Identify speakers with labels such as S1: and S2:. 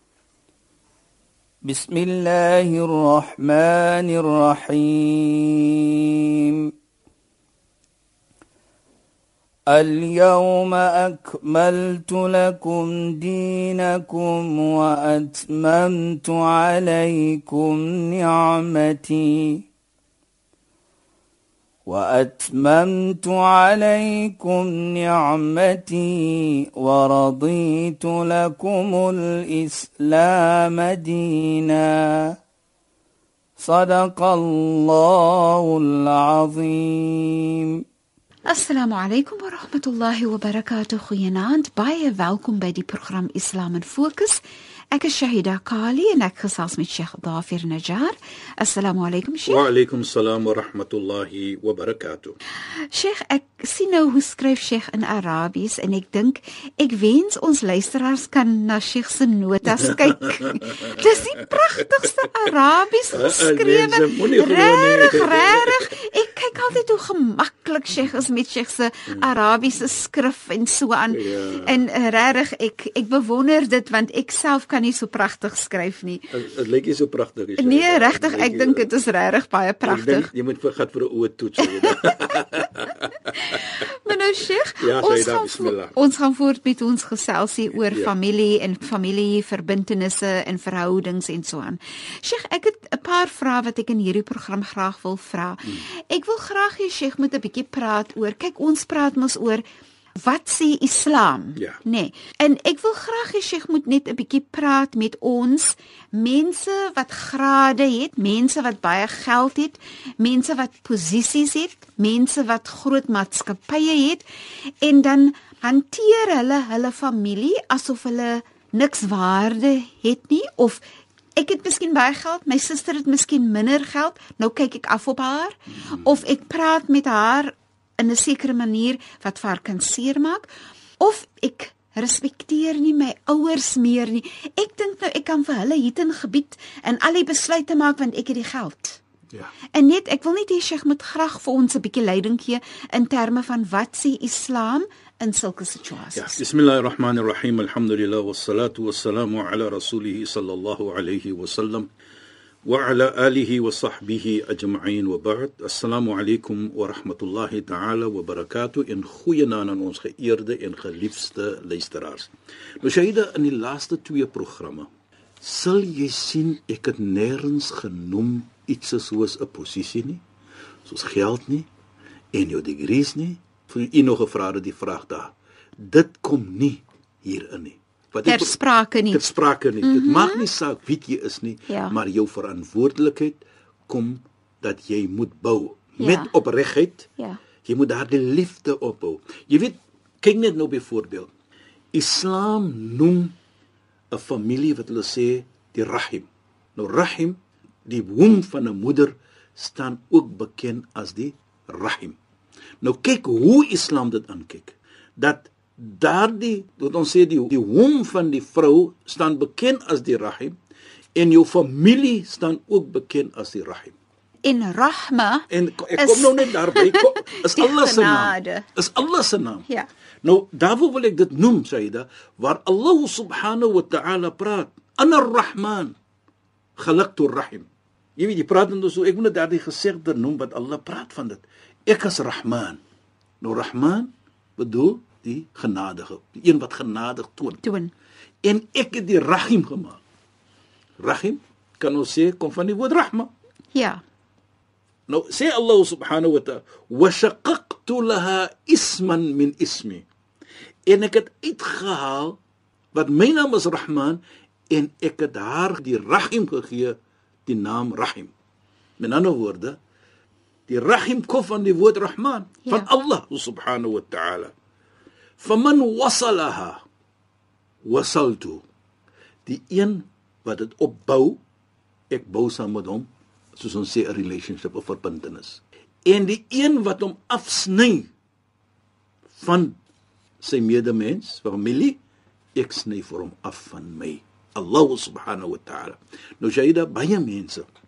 S1: بسم الله الرحمن الرحيم. اليوم أكملت لكم دينكم وأتممت عليكم نعمتي. وأتممت عليكم نعمتي ورضيت لكم الإسلام دينا. صدق الله العظيم.
S2: السلام عليكم ورحمة الله وبركاته. خيانات باي فالكم بدي برنامج إسلام فوكس Ek is Shahida Kali en ek gesels met Sheikh Dafir Najjar. Assalamu alaykum Sheikh.
S3: Wa alaykum salaam wa rahmatullahi
S2: sien nou hoe skryf Sheikh in Arabies en ek dink ek wens ons luisteraars kan na Sheikh se notas kyk. Dis die pragtigste Arabies geskrewe. Regtig, regtig. Ek kyk altyd hoe gemaklik Sheikh is met Sheikh se Arabiese skrif en so aan.
S3: Ja.
S2: En uh, regtig ek ek bewonder dit want ek self kan nie so pragtig skryf nie.
S3: Dit lyk nie so pragtig nie.
S2: Nee, regtig, ek dink dit is regtig baie pragtig.
S3: jy moet vergat vir 'n oë toets.
S2: Maar nou Sheikh,
S3: Ja,
S2: ons gaan
S3: bismillah.
S2: ons gaan voort met ons geselsie oor
S3: Ja.
S2: familie en familieverbintenisse en verhoudings en so aan. Sheikh, ek het 'n paar vrae wat ek in hierdie program graag wil vra.
S3: Hmm.
S2: Ek wil graag hê Sheikh moet 'n bietjie praat oor. Kyk, ons praat mos oor Wat sê Islam?
S3: Ja.
S2: Nê. Nee. En ek wil graag hê Sheikh moet net 'n bietjie praat met ons mense wat grade het, mense wat baie geld het, mense wat posisies het, mense wat groot maatskappye het en dan hanteer hulle hulle familie asof hulle niks waarde het nie of Ek het miskien baie geld, my suster het miskien minder geld. Nou kyk ek af op haar of ek praat met haar in 'n sekere manier wat vir haar kan seermaak of ek respekteer nie my ouers meer nie. Ek dink nou ek kan vir hulle hier in gebied en al die besluite maak want ek het die geld.
S3: Ja.
S2: En net ek wil net hê Sheikh moet graag vir ons 'n bietjie leiding gee in terme van wat sê Islam in sulke
S3: Ja,
S2: situasies.
S3: bismillahirrahmanirrahim. Alhamdulillah wassalatu wassalamu ala rasulih sallallahu alayhi wa ajma'in wa ba'd. Assalamu alaykum wa rahmatullahi ta'ala wa barakatuh. In goeie naam aan ons geëerde en geliefde luisteraars. Shaida in die laaste twee programme sal jy sien ek het nêrens genoem iets soos 'n posisie nie, soos geld nie en jou degrees nie. Vir u nog gevra het die vraag daar. Dit kom nie hierin nie. Wat
S2: Ter sprake nie.
S3: Ter sprake nie. Mm -hmm. Dit maak nie saak wie jy is nie,
S2: Ja.
S3: maar jou verantwoordelikheid kom dat jy moet bou
S2: Ja.
S3: met opregtheid.
S2: Ja.
S3: Jy moet daardie liefde opbou. Jy weet, kyk net nou byvoorbeeld. Islam noem 'n familie wat hulle sê die rahim. Nou rahim, die womb van 'n moeder staan ook bekend as die rahim. Nou kyk hoe Islam dit aankyk. Dat daardie wat ons sê die die womb van die vrou staan bekend as die rahim en jou familie staan ook bekend as die rahim.
S2: En rahma
S3: En ek
S2: is-
S3: kom nou net daarby. Kom, is Allah se naam. Is Allah se naam.
S2: Ja.
S3: Nou daarvoor wil ek dit noem Saida waar Allah subhanahu wa ta'ala praat. Ana ar-Rahman khalaqtu ar-Rahim. Jy weet jy praat dan so ek moet net daardie gesegde noem wat Allah praat van dit. Ek is Rahman. Nou Rahman bedoel die genadige, die een wat genadig toon.
S2: doen.
S3: En ek het die Rahim gemaak. Rahim kan ons sê kom van die woord rahma.
S2: Ja.
S3: Nou sê Allah subhanahu wa ta'ala wa shaqaqtu laha isman min ismi. En ek het uitgehaal wat my naam is Rahman en ek het haar die Rahim gegee die naam Rahim. Met ander woorde die Rahim kom van die woord Rahman
S2: Ja.
S3: van Allah subhanahu wa ta'ala. Faman wasalaha wasaltu. Die een wat dit opbou ek bou saam met hom soos ons sê 'n relationship of verbintenis. En die een wat hom afsny van sy medemens familie ek sny vir hom af van my. Allah subhanahu wa ta'ala. Nou Jaida baie mense